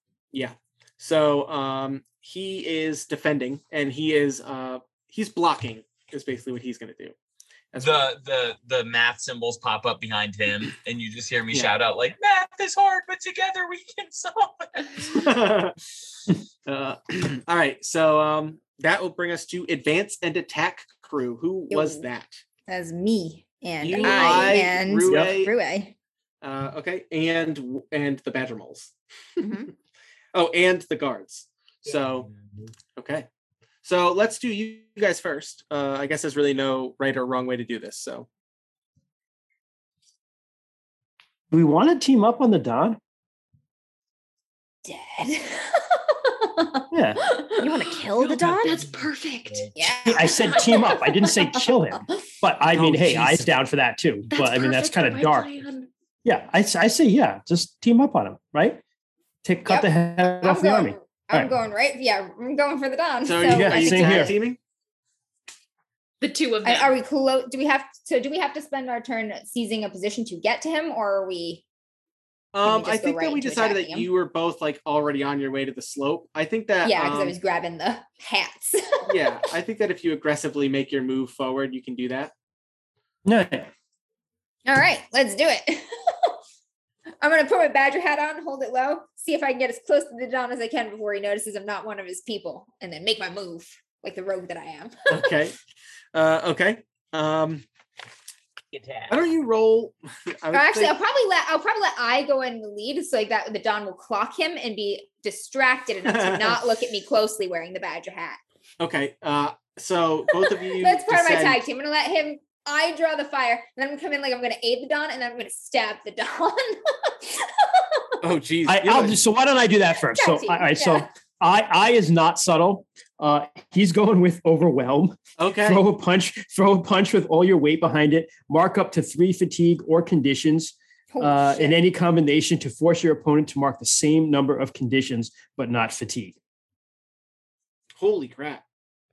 yeah. So um he is defending and he is uh he's blocking is basically what he's gonna do. As well. the the the math symbols pop up behind him and you just hear me Yeah. shout out like math is hard but together we can solve it uh, all right, so um that will bring us to advance and attack crew. Who was that? That's me and You, I, I, and Rue, Rue. Uh okay, and and the badger moles. Mhm. Oh, and the guards. So okay. So let's do you guys first. Uh I guess there's really no right or wrong way to do this. So Do we want to team up on the Don? Dead. Yeah. You want to kill the Don? That's perfect. Yeah. I said team up. I didn't say kill him. But I mean, Oh, hey, eyes Jesus. down for that too. That's but I mean, that's kind of dark. plan. Yeah, I say yeah, just team up on him, right? Take cut Yep. the head I'm off the army. Going, I'm Alright. going right. Yeah, I'm going for the Don. so, So, are you, Yeah, are you same here. teaming? The two of I- them. are we close? Do we have so? Do we have to spend our turn seizing a position to get to him, or are we? Um, just I think right that we decided that him? you were both like already on your way to the slope. I think that Yeah, because I um, was grabbing the hats. yeah, I think that if you aggressively make your move forward, you can do that. No, All right, let's do it. I'm gonna put my badger hat on, hold it low, see if I can get as close to the Don as I can before he notices I'm not one of his people, and then make my move like the rogue that I am. Okay. uh, okay. Um, why don't you roll? I Or would actually, I'll probably let I'll probably let I go in the lead, so like that the Don will clock him and be distracted enough to not look at me closely wearing the badger hat. okay. Uh, so both of you. That's part of my tag team. I'm gonna let him. I draw the fire, and then I'm gonna come in like I'm gonna aid the Don, and then I'm gonna stab the Don. Oh, geez. I, I'll know- do, so why don't I do that first? So Tag team, all right, yeah. so I I is not subtle. Uh, he's going with overwhelm. okay. Throw a punch, throw a punch with all your weight behind it. Mark up to three fatigue or conditions Holy uh, shit. in any combination to force your opponent to mark the same number of conditions, but not fatigue. Holy crap.